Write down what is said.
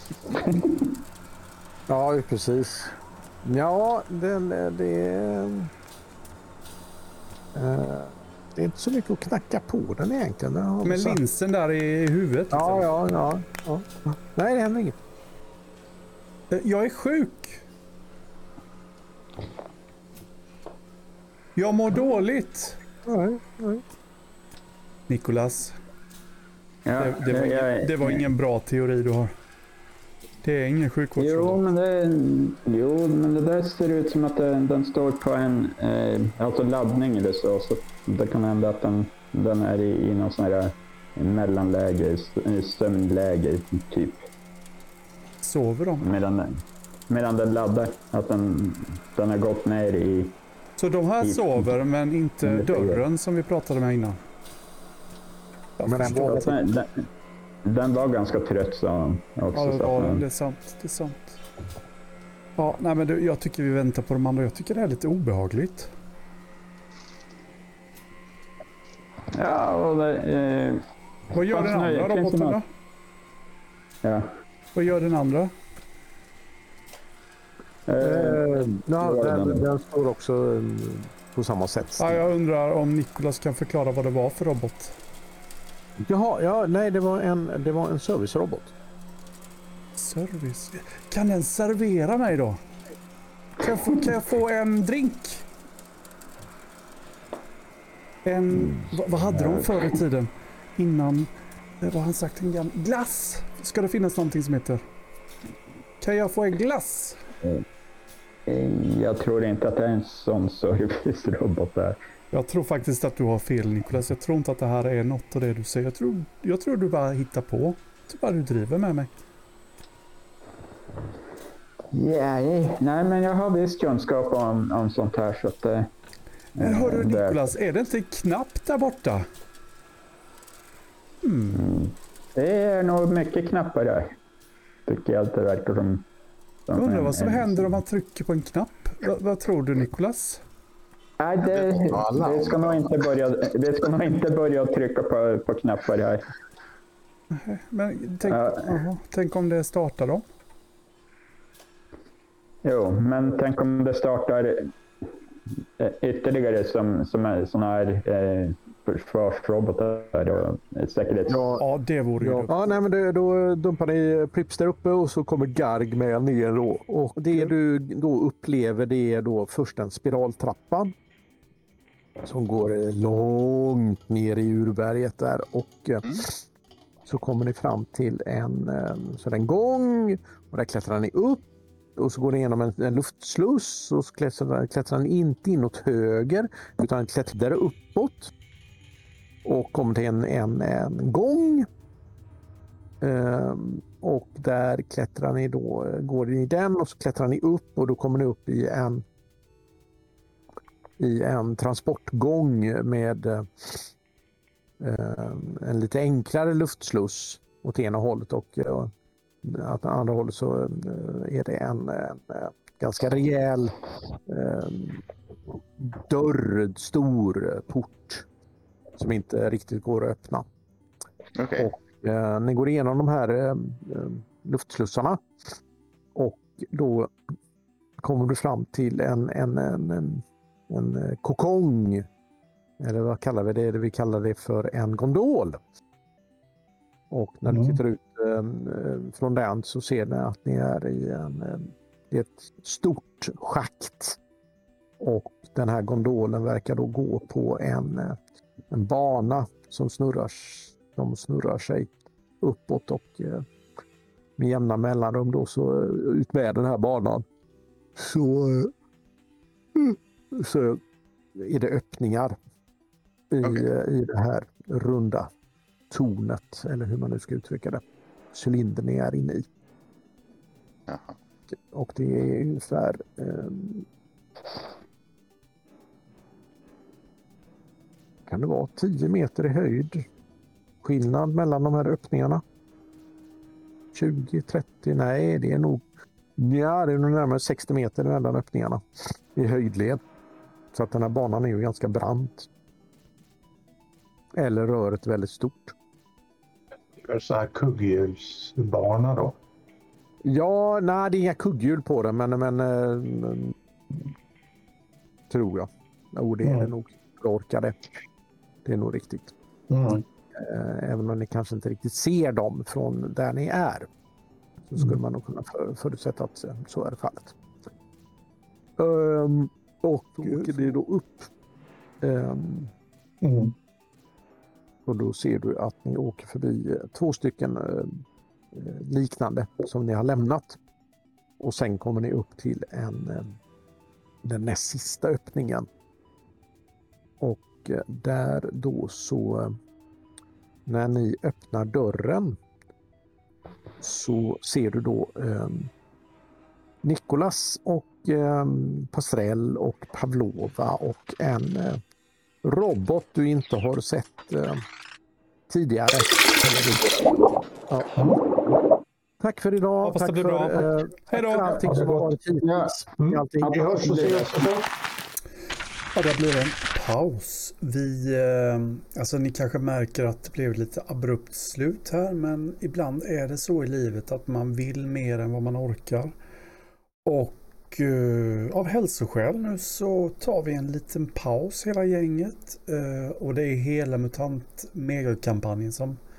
ja, precis. Ja, eh, det, eh, det är inte så mycket att knacka på den egentligen. Den Med linsen där i huvudet. Ja, liksom. ja, ja, ja. Nej, det händer inget. Eh, Jag är sjuk. Jag mår dåligt. Nej, nej. Nikolas, Ja, det, det, var, jag- det var ingen bra teori du har. Det är ingen Jo sjukvårdsrobot. men, det, jo, men det där ser ut som att det, den står på en eh, alltså laddning eller så. Så det kan hända att den, den är i, i någon sån här mellanläge, s- sömnläge typ. Sover de? Medan, den- medan den laddar. Att den, den har gått ner i... Så de här I- sover men inte dörren som vi pratade med innan? Ja, men den var, Den, den, var ganska trött sa han också. Ja, det, så att var, den- det är sant. Det är sant. Ja, nej, men du, jag tycker vi väntar på de andra. Jag tycker det är lite obehagligt. Ja, och det, eh, Vad gör den andra det roboten då? ja. Vad gör den andra? Eh, eh, ja, det den, den. den står också eh, på samma sätt. Ja, jag undrar om Nikolas kan förklara vad det var för robot. Jaha, ja, nej, det var en, det var en servicerobot. Service. Kan den servera mig då? Kan jag få, kan jag få en drink? En... Vad, vad hade de förr i tiden? Innan... eh, Vad har han sagt? En gammal... Glass! Ska det finnas någonting som heter? Kan jag få en glass? eh, jag tror inte att det är en sån servicerobot där. Jag tror faktiskt att du har fel Nikolas. Jag tror inte att det här är något av det du säger. Jag tror, jag tror du bara hittar på. Jag tror bara du driver med mig. Nej, nej, men jag har viss kunskap om, om sånt här så att... eh, Men hörru det- Nikolas, är det inte knappt där borta? Mm. Det är nog mycket knappar där. Tycker jag att det verkar som. som Jag undrar en- vad som en- händer om man trycker på en knapp. Va, vad tror du Nikolas? Nej, det, vi ska nog inte börja, vi ska nog inte börja trycka på, på knappar här. Men tänk, Ja. jaha, tänk om det startar dem? Jo, men tänk om det startar eh, ytterligare som, som är sådana här eh, försvarsrobotar och säkerhets... Ja, Ja, det vore ju Ja, ja nej, men det, då dumpar ni Prips där uppe och så kommer Garg med ner då. Och det du då upplever det är då först en spiraltrappa. Som går eh, långt ner i urberget där och eh, så kommer ni fram till en, eh, så en gång och där klättrar ni upp och så går ni igenom en, en luftsluss och så klättrar, klättrar ni inte inåt höger utan klättrar uppåt och kommer till en, en, en gång. Ehm, och där klättrar ni då, går ni i den och så klättrar ni upp och då kommer ni upp i en i en transportgång med eh, en lite enklare luftsluss åt ena hållet och eh, åt andra hållet så eh, är det en, en eh, ganska rejäl eh, dörr, stor eh, port som inte riktigt går att öppna. Okej. Eh, ni går igenom de här eh, eh, luftslussarna och då kommer du fram till en, en, en, en, en eh, kokong. Eller vad kallar vi det? Vi kallar det för en gondol. Och när du Mm. tittar ut eh, eh, från den så ser ni att ni är i en, eh, är ett stort schakt. Och den här gondolen verkar då gå på en, eh, en bana som snurrar, som snurrar sig uppåt och med jämna mellanrum då så eh, ut med den här banan. Så, så är det öppningar i, eh, i det här runda tornet eller hur man nu ska uttrycka det. Cylindern ni är inne i. Jaha. Och det är ungefär ehm, kan det vara 10 meter i höjd skillnad mellan de här öppningarna. 20, 30, nej det är nog ja, det är nog närmare 60 meter mellan öppningarna i höjdled. Så att den här banan är ju ganska brant. Eller röret väldigt stort. Det så här kugghjulsbana då. Ja, nej det är inga kugghjul på den men, men eh, tror jag. Jo, det är det Mm. nog. Jag orkar det. Det är nog riktigt. Mm. Eh, Även om ni kanske inte riktigt ser dem från där ni är. Så skulle Mm. man nog kunna för, förutsätta att så är fallet. Um, och åker det då upp. Ehm, Mm. och då ser du att ni åker förbi eh, två stycken eh, eh, liknande som ni har lämnat. Och sen kommer ni upp till en, eh, den näst sista öppningen. Och eh, där då så eh, när ni öppnar dörren så ser du då eh, Nikolas och eh, Pastrell och Pavlova och en eh, robot du inte har sett eh, tidigare. Ja. Tack för idag. Hoppas det Tack för, bra. eh, Hej då. för allting som har varit hittills. Mm. Allting. Vi hörs och ses. Ja, det blir en paus. Vi, eh, alltså ni kanske märker att det blev lite abrupt slut här, men ibland är det så i livet att man vill mer än vad man orkar. Och eh, av hälsoskäl nu så tar vi en liten paus hela gänget. Eh, och det är hela MUTANT megakampanjen som,